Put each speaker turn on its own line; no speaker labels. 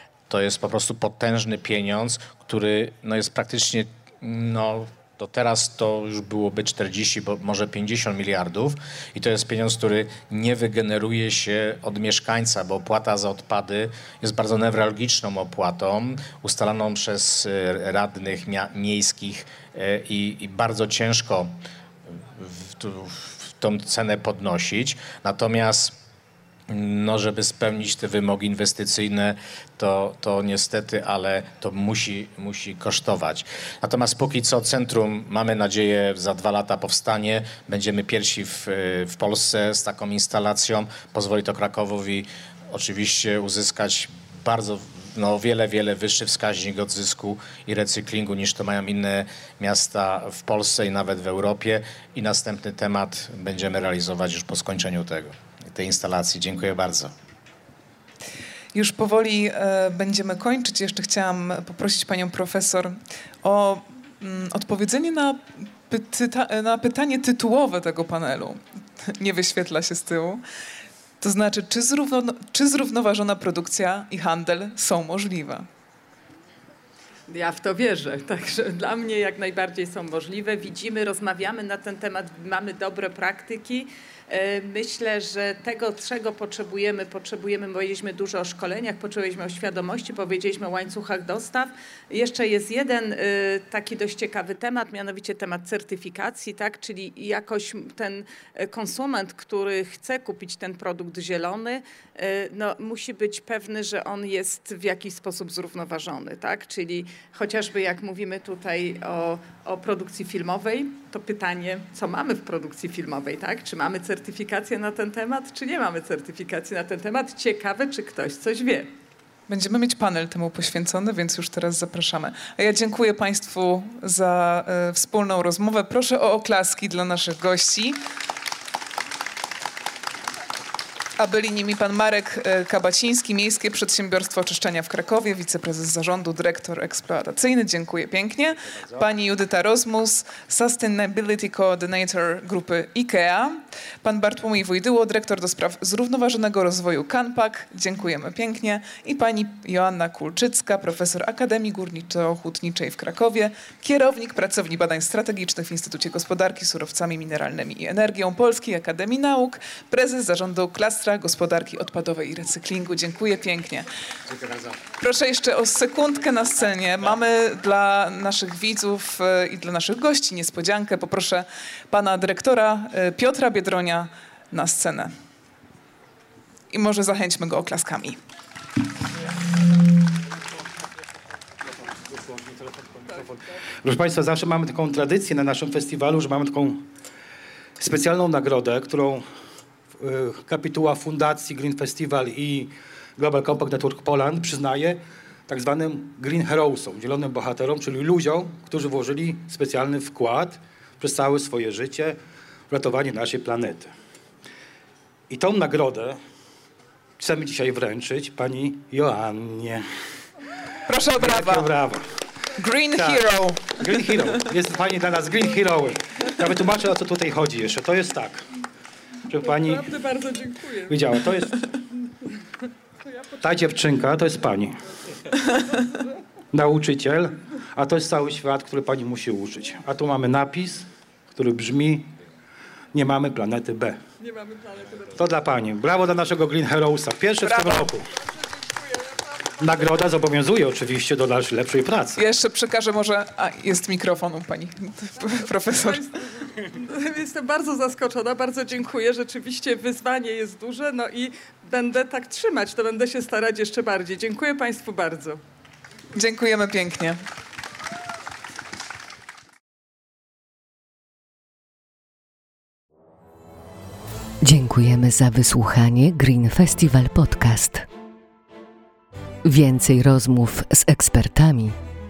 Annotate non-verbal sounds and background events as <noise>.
To jest po prostu potężny pieniądz, który no jest praktycznie, no to teraz to już byłoby 40, bo może 50 miliardów i to jest pieniądz, który nie wygeneruje się od mieszkańca, bo opłata za odpady jest bardzo newralgiczną opłatą, ustalaną przez e, radnych miejskich i, i bardzo ciężko w, w tą cenę podnosić. Natomiast no, żeby spełnić te wymogi inwestycyjne, to, to niestety, ale to musi, musi kosztować. Natomiast póki co centrum, mamy nadzieję, za dwa lata powstanie. Będziemy pierwsi w, w Polsce z taką instalacją. Pozwoli to Krakowowi oczywiście uzyskać bardzo no, o wiele, wiele wyższy wskaźnik odzysku i recyklingu niż to mają inne miasta w Polsce i nawet w Europie. I następny temat będziemy realizować już po skończeniu tego, tej instalacji. Dziękuję bardzo.
Już powoli e, będziemy kończyć. Jeszcze chciałam poprosić panią profesor o mm, odpowiedzenie na, pyta- na pytanie tytułowe tego panelu. <laughs> Nie wyświetla się z tyłu. To znaczy, czy, zrówno- czy zrównoważona produkcja i handel są możliwe?
Ja w to wierzę, <laughs> także dla mnie jak najbardziej są możliwe. Widzimy, rozmawiamy na ten temat, mamy dobre praktyki. E, Myślę, że tego, czego potrzebujemy, potrzebujemy, powiedzieliśmy dużo o szkoleniach, potrzebujemy o świadomości, powiedzieliśmy o łańcuchach dostaw. Jeszcze jest jeden e, taki dość ciekawy temat, mianowicie temat certyfikacji, tak? czyli jakoś ten e, konsument, który chce kupić ten produkt zielony, no, musi być pewny, że on jest w jakiś sposób zrównoważony, tak? Czyli chociażby jak mówimy tutaj o, o produkcji filmowej, to pytanie, co mamy w produkcji filmowej, tak? Czy mamy certyfikację na ten temat, czy nie mamy certyfikacji na ten temat? Ciekawe, czy ktoś coś wie.
Będziemy mieć panel temu poświęcony, więc już teraz zapraszamy. A ja dziękuję Państwu za e, wspólną rozmowę. Proszę o oklaski dla naszych gości. A byli nimi pan Marek e, Kabaciński, Miejskie Przedsiębiorstwo Oczyszczania w Krakowie, wiceprezes zarządu, dyrektor eksploatacyjny. Dziękuję pięknie. Pani Judyta Rozmus, Sustainability Coordinator grupy IKEA. Pan Bartłomiej Wojdyło, dyrektor do spraw zrównoważonego rozwoju Kanpak. Dziękujemy pięknie. I pani Joanna Kulczycka, profesor Akademii Górniczo-Hutniczej w Krakowie, kierownik pracowni badań strategicznych w Instytucie Gospodarki Surowcami Mineralnymi i Energią Polskiej Akademii Nauk, prezes zarządu klastra gospodarki odpadowej i recyklingu. Dziękuję pięknie. Proszę jeszcze o sekundkę na scenie. Mamy dla naszych widzów e, i dla naszych gości niespodziankę. Poproszę pana dyrektora e, Piotra Biedronia na scenę. I może zachęćmy go oklaskami.
Proszę Państwa, zawsze mamy taką tradycję na naszym festiwalu, że mamy taką specjalną nagrodę, którą kapituła Fundacji Green Festival i Global Compact Network Poland przyznaje tak zwanym Green Heroesom, zielonym bohaterom, czyli ludziom, którzy włożyli specjalny wkład przez całe swoje życie w ratowanie naszej planety. I tą nagrodę chcemy dzisiaj wręczyć pani Joannie.
Proszę o brawa.
brawo.
Green
Tak.
Hero.
Green Hero. Jest pani dla nas Green Hero. Ja wytłumaczę, o co tutaj chodzi jeszcze. To jest tak, że pani
Naprawdę bardzo dziękuję.
widziała, to jest... Ta dziewczynka to jest pani. Nauczyciel, a to jest cały świat, który pani musi uczyć. A tu mamy napis, który brzmi nie mamy planety B.
Nie mamy planety B.
To dla pani. Brawo dla naszego Green Heroesa. Pierwszy w tym
Brawo.
roku. Nagroda zobowiązuje oczywiście do dalszej, lepszej pracy.
Jeszcze przekażę może... A, jest mikrofon u pani <laughs> profesor.
Jestem bardzo zaskoczona, bardzo dziękuję. Rzeczywiście wyzwanie jest duże, no i będę tak trzymać, to będę się starać jeszcze bardziej. Dziękuję Państwu bardzo.
Dziękujemy pięknie.
Dziękujemy za wysłuchanie Green Festival Podcast. Więcej rozmów z ekspertami